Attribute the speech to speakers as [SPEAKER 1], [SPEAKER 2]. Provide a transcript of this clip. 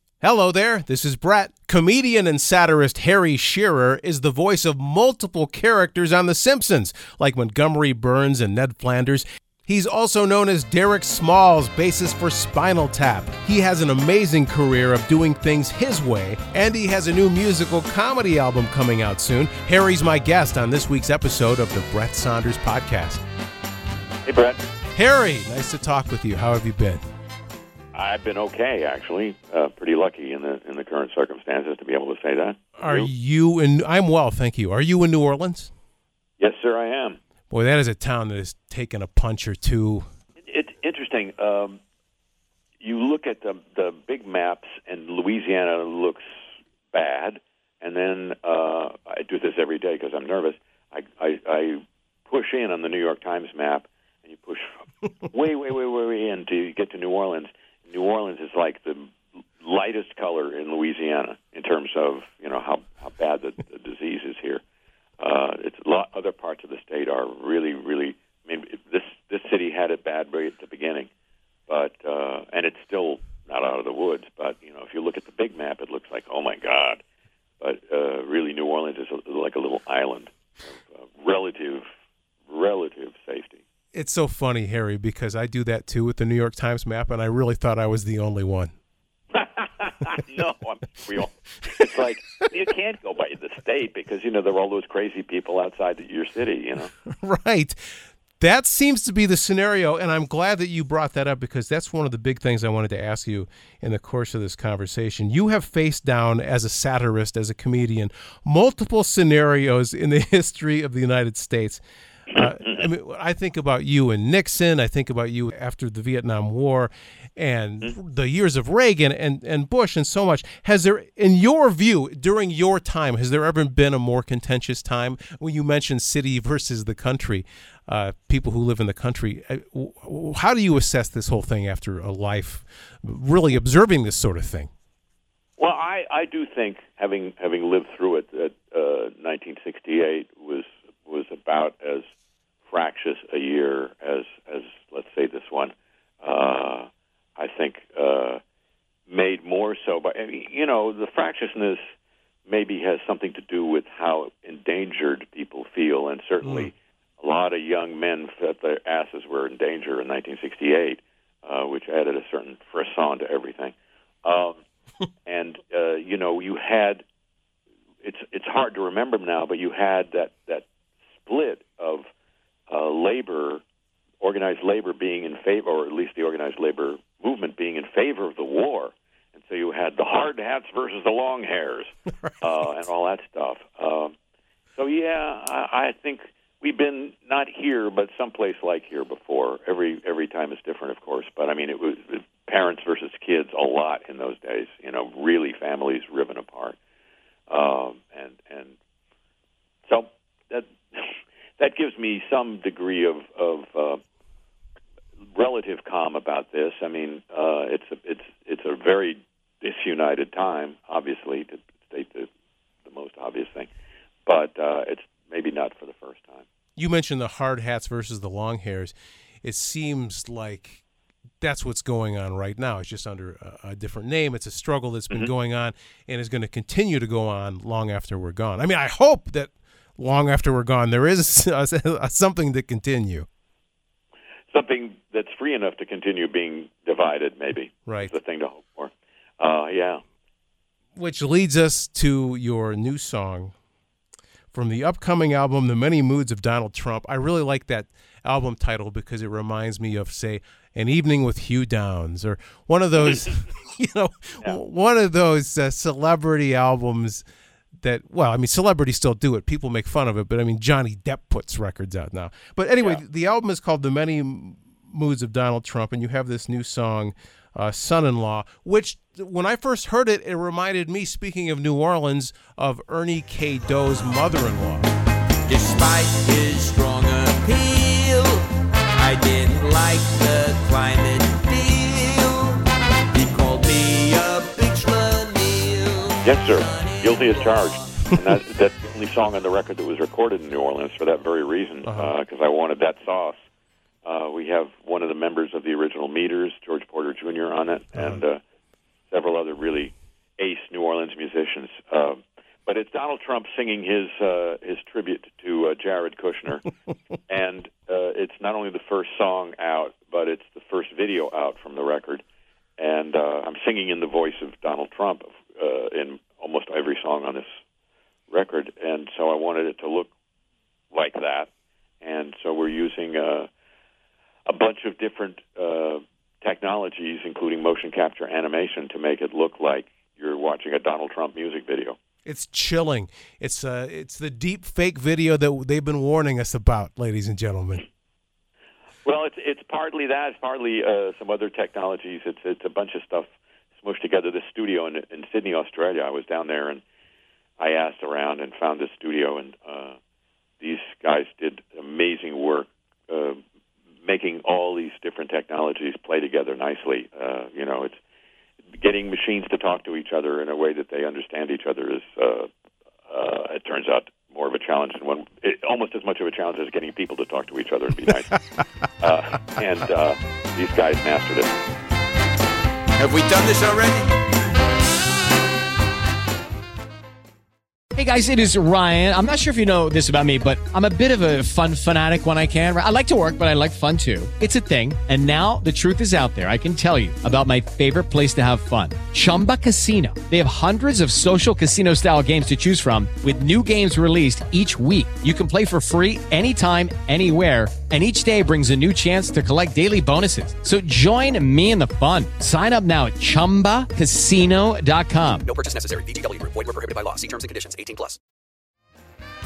[SPEAKER 1] Hello there, this is Bret. Comedian and satirist Harry Shearer is the voice of multiple characters on The Simpsons, like Montgomery Burns and Ned Flanders. He's also known as Derek Smalls, bassist for Spinal Tap. He has an amazing career of doing things his way, and he has a new musical comedy album coming out soon. Harry's my guest on this week's episode of the Bret Saunders Podcast.
[SPEAKER 2] Hey, Bret.
[SPEAKER 1] Harry, nice to talk with you. How have you been?
[SPEAKER 2] I've been okay, actually. Uh, pretty lucky in the in the current circumstances to be able to say that.
[SPEAKER 1] Are you in? I'm well, thank you. Are you in New Orleans?
[SPEAKER 2] Yes, sir, I am.
[SPEAKER 1] Boy, that is a town that has taken a punch or two.
[SPEAKER 2] It's interesting. Um, you look at the the big maps, and Louisiana looks bad. And then uh, I do this every day because I'm nervous. I, I I push in on the New York Times map, and you push way, way, way, way, way in to get to New Orleans. New Orleans is like the lightest color in Louisiana in terms of you know how how bad the, the disease is here. Uh, lot. Other parts of the state are really, really. I mean, this this city had it bad right at the beginning, but uh, and it's still not out of the woods. But you know, if you look at the big map, it looks like oh my god. But uh, really, New Orleans is a, like a little island of uh, relative relative safety.
[SPEAKER 1] It's so funny, Harry, because I do that too with the New York Times map, and I really thought I was the only one.
[SPEAKER 2] no, I'm real. It's like you can't go by the state because you know there are all those crazy people outside your city. You know,
[SPEAKER 1] right. That seems to be the scenario, and I'm glad that you brought that up because that's one of the big things I wanted to ask you in the course of this conversation. You have faced down as a satirist, as a comedian, multiple scenarios in the history of the United States. Uh, I mean, I think about you and Nixon. I think about you after the Vietnam War, and
[SPEAKER 2] Mm-hmm.
[SPEAKER 1] the years of Reagan and and Bush, and so much. Has there, in your view, during your time, has there ever been a more contentious time? When you mentioned city versus the country, uh, people who live in the country, uh, how do you assess this whole thing after a life really observing this sort of thing?
[SPEAKER 2] Well, I, I do think having having lived through it that uh, 1968 was was about as fractious a year as as let's say this one. Uh, I think uh, made more so by I mean, you know the fractiousness maybe has something to do with how endangered people feel, and certainly a lot of young men felt their asses were in danger in 1968, uh, which added a certain frisson to everything. Um, and uh, you know you had it's it's hard to remember now, but you had that that split of uh, labor, organized labor being in favor, or at least the organized labor movement being in favor of the war, and so you had the hard hats versus the long hairs, uh, and all that stuff. Um, so yeah, I, I think we've been not here, but someplace like here before. Every every time is different, of course. But I mean, it was parents versus kids a lot in those days. You know, really families riven apart, um, and and so that that gives me some degree of of uh, relative calm about this. I mean, uh, it's a, it's it's a very disunited time, obviously, to state the the most obvious thing, but uh, it's maybe not for the first time.
[SPEAKER 1] You mentioned the hard hats versus the long hairs. It seems like that's what's going on right now. It's just under a, a different name. It's a struggle that's been going on and is going to continue to go on long after we're gone. I mean, I hope that long after we're gone, there is something to continue.
[SPEAKER 2] Something that's free enough to continue being divided, maybe.
[SPEAKER 1] Right.
[SPEAKER 2] The thing to hope for. Uh, yeah.
[SPEAKER 1] Which leads us to your new song from the upcoming album, The Many Moods of Donald Trump. I really like that album title because it reminds me of, say, An Evening with Hugh Downs or one of those, you know, one of those uh, celebrity albums that, well, I mean, celebrities still do it. People make fun of it, but I mean, Johnny Depp puts records out now. But anyway,
[SPEAKER 2] Yeah.
[SPEAKER 1] the album is called The Many moods of Donald Trump, and you have this new song, uh, "Son-in-Law," which when I first heard it, it reminded me, speaking of New Orleans, of Ernie K-Doe's mother-in-law.
[SPEAKER 3] Despite his strong appeal, I didn't like the climate deal. He called me a big schlemiel.
[SPEAKER 2] Yes, sir. Guilty as charged. and that, that's the only song on the record that was recorded in New Orleans for that very reason, because
[SPEAKER 1] Uh-huh.
[SPEAKER 2] I wanted that sauce. Uh, we have one of the members of the original Meters, George Porter Jr., on it,
[SPEAKER 1] Uh-huh.
[SPEAKER 2] and uh, several other really ace New Orleans musicians. Uh, but it's Donald Trump singing his uh, his tribute to uh, Jared Kushner, and uh, it's not only the first song out, but it's the first video out from the record. And uh, I'm singing in the voice of Donald Trump uh, in almost every song on this record, and so I wanted it to look like that. And so we're using uh, a bunch of different uh, technologies, including motion capture animation, to make it look like you're watching a Donald Trump music video.
[SPEAKER 1] It's chilling. It's uh, it's the deep fake video that they've been warning us about, ladies and gentlemen.
[SPEAKER 2] Well, it's it's partly that, it's partly uh, some other technologies. It's it's a bunch of stuff smushed together. The studio in in Sydney, Australia. I was down there and I asked around and found this studio, and uh, these guys did amazing work, uh, making all these different technologies play together nicely. Uh, you know, it's getting machines to talk to each other in a way that they understand each other is. Uh, uh, it turns out more of a challenge than one, it, almost as much of a challenge as getting people to talk to each other and be nice. uh, and uh, these guys mastered it.
[SPEAKER 3] Have we done this already?
[SPEAKER 4] Hey guys, it is Ryan. I'm not sure if you know this about me, but I'm a bit of a fun fanatic when I can. I like to work, but I like fun too. It's a thing. And now the truth is out there. I can tell you about my favorite place to have fun Chumba Casino. They have hundreds of social casino style games to choose from, with new games released each week. You can play for free anytime, anywhere. And each day brings a new chance to collect daily bonuses. So join me in the fun. Sign up now at chumbacasino.com.
[SPEAKER 5] No purchase necessary. VGW Group. Void were prohibited by law. See terms and conditions. 18 plus.